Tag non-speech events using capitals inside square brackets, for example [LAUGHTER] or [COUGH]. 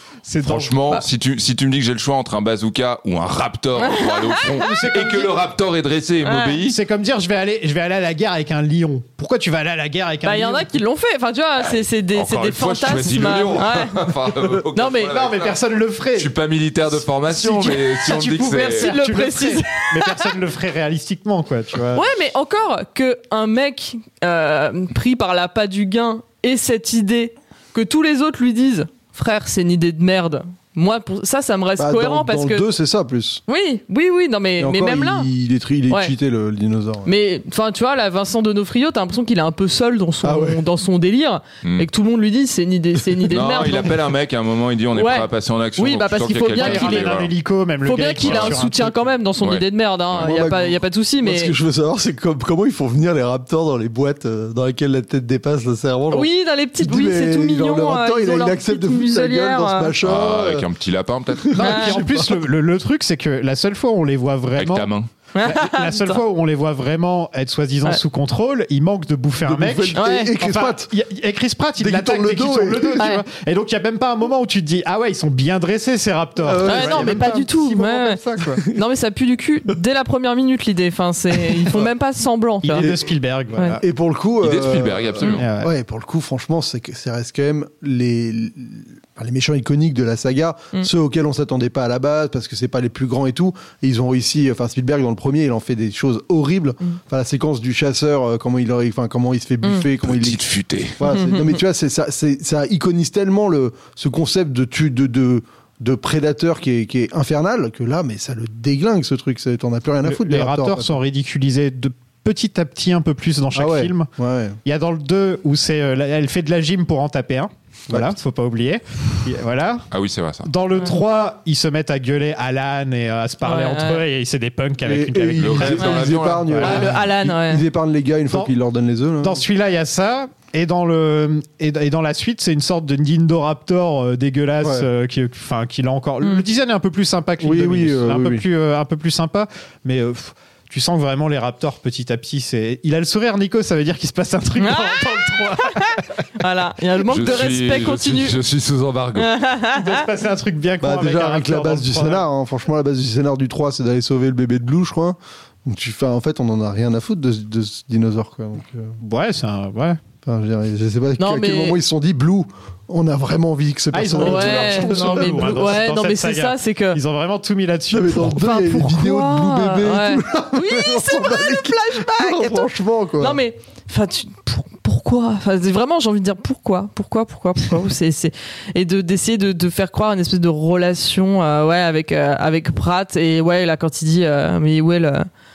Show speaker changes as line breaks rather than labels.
C'est
Franchement,
Bah.
si, tu, si tu me dis que j'ai le choix entre un bazooka ou un
[LAUGHS]
raptor pour aller au front et que le raptor est dressé et m'obéit,
C'est comme dire je vais aller, je vais aller à la guerre avec un lion. Pourquoi tu vas aller à la guerre avec un
Bah, il y
lion
en a qui l'ont fait. Enfin, tu vois, c'est c'est des, c'est
Encore
des
une fois, je choisis
fantasmes.
le lion.
Ouais.
[LAUGHS]
[LAUGHS]
Enfin, euh, aucun
Non, mais-
problème
non, mais
avec ça.
personne le ferait.
Je suis pas militaire de formation,
Si tu-
[LAUGHS]
mais si
si
on me
tu
dit que
pouvais,
c'est.
si le
Tu ferais.
précises.
Mais personne ne le ferait réalistiquement, quoi, tu vois.
Ouais, mais encore que un mec euh, pris par la pas du gain ait cette idée que tous les autres lui disent frère, c'est une idée de merde. Moi, pour ça, ça me reste
Bah,
cohérent
dans,
parce
dans
que.
le 2, c'est ça plus.
Oui, oui, oui, non, mais,
Et
mais
encore,
même là.
Il, il est, tri- il est
Ouais.
cheaté, le, le dinosaure.
Mais enfin, tu vois, là, Vincent Donofrio, t'as l'impression qu'il est un peu seul dans
Ah
son, dans son délire
Hmm.
et que tout le monde lui dit c'est une idée, c'est une idée de
Non,
merde.
il
donc-
appelle un mec à un moment, il dit on est
Ouais.
prêt à passer en action.
Oui,
donc
bah,
tu
parce
sens
qu'il
y a
faut bien
quelqu'un
qu'il
qui
ait
est
un
là.
hélico, même
Faut bien qu'il ait un soutien quand même dans son
Ouais.
idée de merde. Hein.
Ouais.
Il y
Moi,
a, pas,
ma-
il y a pas de souci,
Moi,
mais.
ce que je veux savoir, c'est com- comment ils font venir les raptors dans les boîtes euh, dans lesquelles la tête dépasse le cerveau. genre-
Oui, dans les petites.
Tu te dis,
Oui,
mais
c'est tout
il-
mignon.
Le raptor,
euh, ils
il,
ont
il
leur
accepte de
petite
foutre sa gueule dans
muselière,
ce
euh.
machin.
Ah, avec un petit lapin
[LAUGHS]
peut-être.
Non, et puis en plus, le, le- le truc, c'est que la seule fois où on les voit vraiment.
ta main.
La, la seule fois où on les voit vraiment être soi-disant
Ouais.
sous contrôle, il manque de bouffer un mec.
bouffer le- et- et Chris
Enfin,
Pratt.
il y a- Et Chris Pratt,
Dès
il
qu'il
l'attaque
tourne le
dès qu'il
dos,
tourne
et-
le dos. tu
Ouais.
vois. Et donc, il n'y a même pas un moment où tu te dis Ah ouais, ils sont bien dressés ces raptors.
Ah ouais,
Tu vois,
Ouais,
il y a
non, mais
même
pas
un
du
petit
tout.
moment
ouais.
comme ça,
[LAUGHS]
quoi.
Non, mais ça pue du cul dès la première minute l'idée. Enfin, c'est ils font même pas semblant. tu
Il
vois.
est de Spielberg. voilà.
Et pour le coup.
Idée de
euh,
Spielberg, absolument.
Ouais, ouais.
Ouais, pour le coup, franchement, c'est que ça reste quand même les, les méchants iconiques de la saga,
Mm.
ceux auxquels on s'attendait pas à la base parce que c'est pas les plus grands et tout. Et ils ont réussi, enfin Spielberg dans le premier, il en fait des choses horribles.
Mm.
Enfin la séquence du chasseur, euh, comment il, aurait- enfin comment il se fait buffer, comment il
Petite futée.
Voilà,
[LAUGHS]
c'est- non mais tu vois, c'est ça, c'est- ça iconise tellement le ce concept de tu de de de prédateur qui est, qui est infernal que là mais ça le déglingue ce truc ça- t'en as plus rien à
Le-
foutre
les raptors,
en fait.
sont ridiculisés de petit à petit un peu plus dans chaque
Ah ouais,
film.
ouais, ouais.
Il y a dans le 2 où c'est euh, la- elle fait de la gym pour en taper un. Voilà, faut pas oublier. Et Voilà.
Ah oui, c'est vrai ça.
Dans le 3, ils se mettent à gueuler Alan et à se parler
Ouais,
entre
ouais.
eux et c'est des punks avec
Et-
une
et
avec
ils,
une
le rêve
crête.
dans
ils
l'avion, là.
épargnent euh,
Ah, le Alan,
ils-
ouais.
ils épargnent les gars une fois
Dans-
qu'ils leur donnent les œufs hein. là.
Dans celui-là, il y a ça. Et dans, le, et et dans la suite, c'est une sorte de Indoraptor euh, dégueulasse
Ouais.
euh, qui, enfin, qui l'a encore.
Hmm.
Le design est un peu plus sympa que
Oui,
l'Indominus.
oui, euh,
un,
oui,
peu
oui.
Plus, euh, un peu plus sympa. Mais euh, pff, tu sens que vraiment les raptors, petit à petit, c'est. Il a le sourire, Nico, ça veut dire qu'il se passe un
[LAUGHS]
truc dans,
Ah
dans le 3.
Voilà, il y a le manque
Je
de
suis-
respect
je
continu.
suis- Je suis sous embargo.
Il doit se passer un truc bien con
Bah, déjà
un
avec la
raptor dans
base
le
du
trois.
scénar, hein. franchement la base du scénar du 3 c'est d'aller sauver le bébé de Blue je crois. Donc tu fais en fait on en a rien à foutre de, ce- de ce dinosaure quoi. Donc, euh,
Ouais, c'est un. Ouais.
enfin, je, dirais- je sais pas à
Non,
quel
mais-
moment ils se sont dit Blue on a vraiment envie que ce
Ah, ils
personnage
ont
Ouais,
tout
non, mais
mis là-dessus.
Blue- ouais, non, mais c'est ça, c'est que-
Ils ont vraiment tout mis là-dessus.
Non, mais dans le deux, il y a les vidéos de Blue Bébé et [LAUGHS]
Ouais.
tout.
Oui,
[LAUGHS]
c'est vrai, le flashback. et tout.
Franchement, quoi.
Non mais enfin tu- pour- pourquoi enfin c'est vraiment j'ai envie de dire pourquoi pourquoi pourquoi pourquoi c'est c'est et de d'essayer de, de faire croire une espèce de relation euh, ouais avec euh, avec Pratt et ouais là quand il dit euh, mais où est le